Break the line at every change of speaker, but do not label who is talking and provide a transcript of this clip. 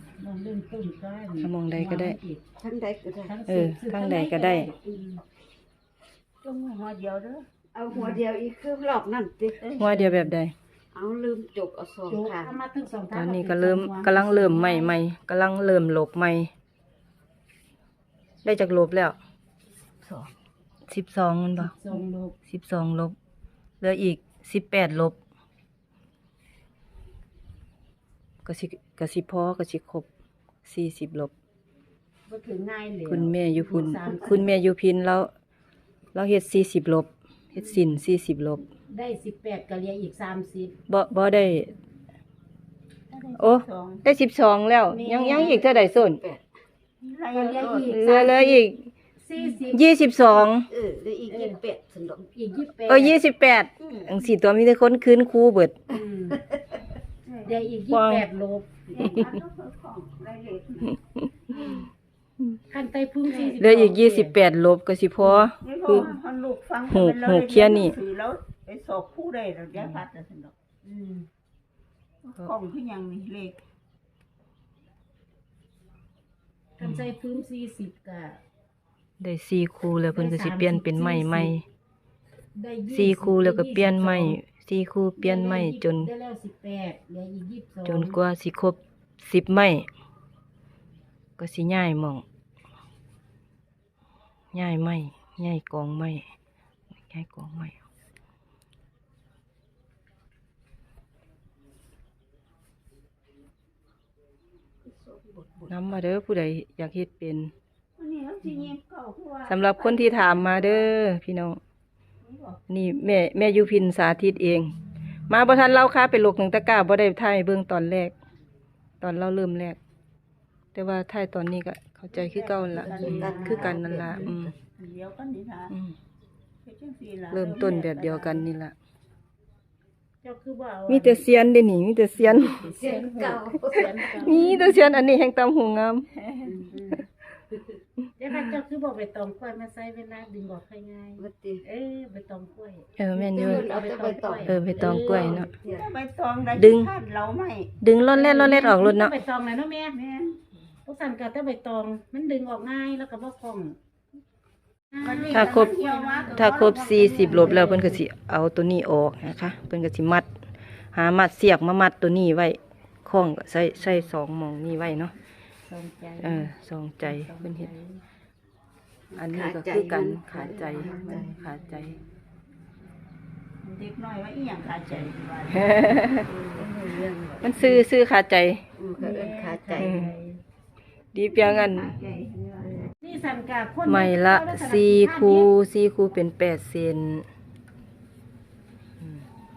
มองเริ่มต้นก็
ถ้ามองใดก็ได้
ทั้งใดก็ได้
เออทางใดก็ได้
อืม
จงหัวเดียวเด้อ
เอาหัวเดียวอีกคือรอบนั่นติ
ว่าเดียวแบบใด
เอาลืมจกเอาสอง
โจก
ข้าง
เอามาถึงสอง
ต
ทาง
อนนี้ก็เริ่มกำลังเริ่มใหม่ใหม่กำลังเริ่มหลบใหม่ ได้จากลบแล้ว
สอง
สิบสองมันบ่
สองโลก
สิบสองลบเหลืออีกสิบแปดลบ ก็สิก็สิพอก็สิครบสี่สิบลบ
ก็ถึงง่ายเลย
คุณแม่อยู่พุน
สาม
คุณแม่อยู่พินแล้วเราเฮ็ดสี่สิบลบเฮ็ดสินสี่สิบลบ
ได้สิบแปดก็เหลียอีกสามสิบ
บ่บ่ได้ โอ้ ได้สิบสองแล้ว ยังยังอีกเท่าใดส่วน
แปด
ก็เหลียอีก
เหลือเหลืออีก
สี่สิบ
ยี่สิบสอง
เออได้อีกยี่สิบแปดสันดอก
อีกยี่สิบแปด
เออยี่สิบแปดอังสี่ตัวมีแต่คนคืนครูเบิด
อืม เดี๋ยวอีกยี่สิบแปดโลบขั้นไตพึ่งสี่สิบ
เหลืออีกยี่สิบแปดลบก็สิพอ
นี่พ
คือ
อมันลูกฟัง
หูกหูกเคี้ยนี่
ถือแล้วไปสอบผู้ใดเราแยกพัดนะสินดอก
อืม
ของขึ้นยังนี่เลข
ขั้นไตพึ่งสี่สิบก็
ได้สี่ครูแล้วเพิ่นก็สิเปลี่ยนเป็นใหม่ใหม่
ได้ยี่
สี่ครูแล้วก็เปลี่ยนใหม่ สี่ครูเปลี่ยนใหม่จน
ได้แล้วสิบแปดเหลืออีกยี่สิบสอง
จนกว่าสิครบสิบไม้ก็สิย้ายหมองย้ายไม้ย้ายกองไม้ย้ายกองไม้นำมาเด้อผู้ใดอยากเฮ็ดเป็น
อันนี้เขาสิเงียบเก่าคือว่า
สำหรับคนที่ถามมาเด้อพี่น้อง นี่แม่แม่ยุพินสาธิตเอง มาบ่ทันเล่าค้าเป็นโลกหนึ่งตะกร้าบ่ได้ถ่ายเบิ่งตอนแรก ตอนเราเริ่มแรก แต่ว่าถ่ายตอนนี้ก็เข้าใจคือเก่านั่นละคือกันนั่นละอืม
อันเดียวกันนี่นะ
อืม
เฮ็ดจังซี่ล่ะ
เริ่มต้นแบบเดียวกันนี่ละ
เจ้าคือว่า
มี
มี
แต่เซียนเด้นี่มีแต่เซียน
เสียงเก่า
เสียนเก่า
มีแต่เซียนอันนี้แห่งตามหูงาม
เจ้ ได้พักเจ้าคือบอกใบตองกล้วยมาใส่เวลาดึงบอกใครง่าย
วัดติ
เออใบตองกล้วย
เออแม่นอยู่
เอาแต่ใบตอง
เออใบตองกล้วยเนาะ
เดี๋ยว
ใบตองได้
ดึง
คาดเราไม่
ดึงล่อนแล่นล่อนแล่นออกรถเนาะ
ใบตองนะเนาะแม่
แม่น
พวกสันก็แต่ใบตอง มันดึงออกง่ายแล้วก็บ่คล่อง
มันนี่
ถ้าครบ
มันเที่ยวมก็
ถ้าครบ40ลบแล้วเพิ่นก็สิเอาตัวนี้ออกนะคะเพิ่นก็สิมัด หามัดเสียกมามัดตัวนี้ไว้คล้องก็ใส่ใส่สองหมองนี้ไว้เนาะ
สองใจ
เออสองใจเพิ่นเฮ็ด อันนี้ก็คือกันขาใจมันขาใจ
เด็กน้อยว่าอีหยังขาดใจว่า
เรื่อง
มันซื้อซื้อขาใจ
อืมก็เอิ้นขาใจ
อืมดีเพียงอัน
ขาดใจว่า
นี่สันกาคน
ไม่ละสี่คูสี่คูเป็นแปดเซน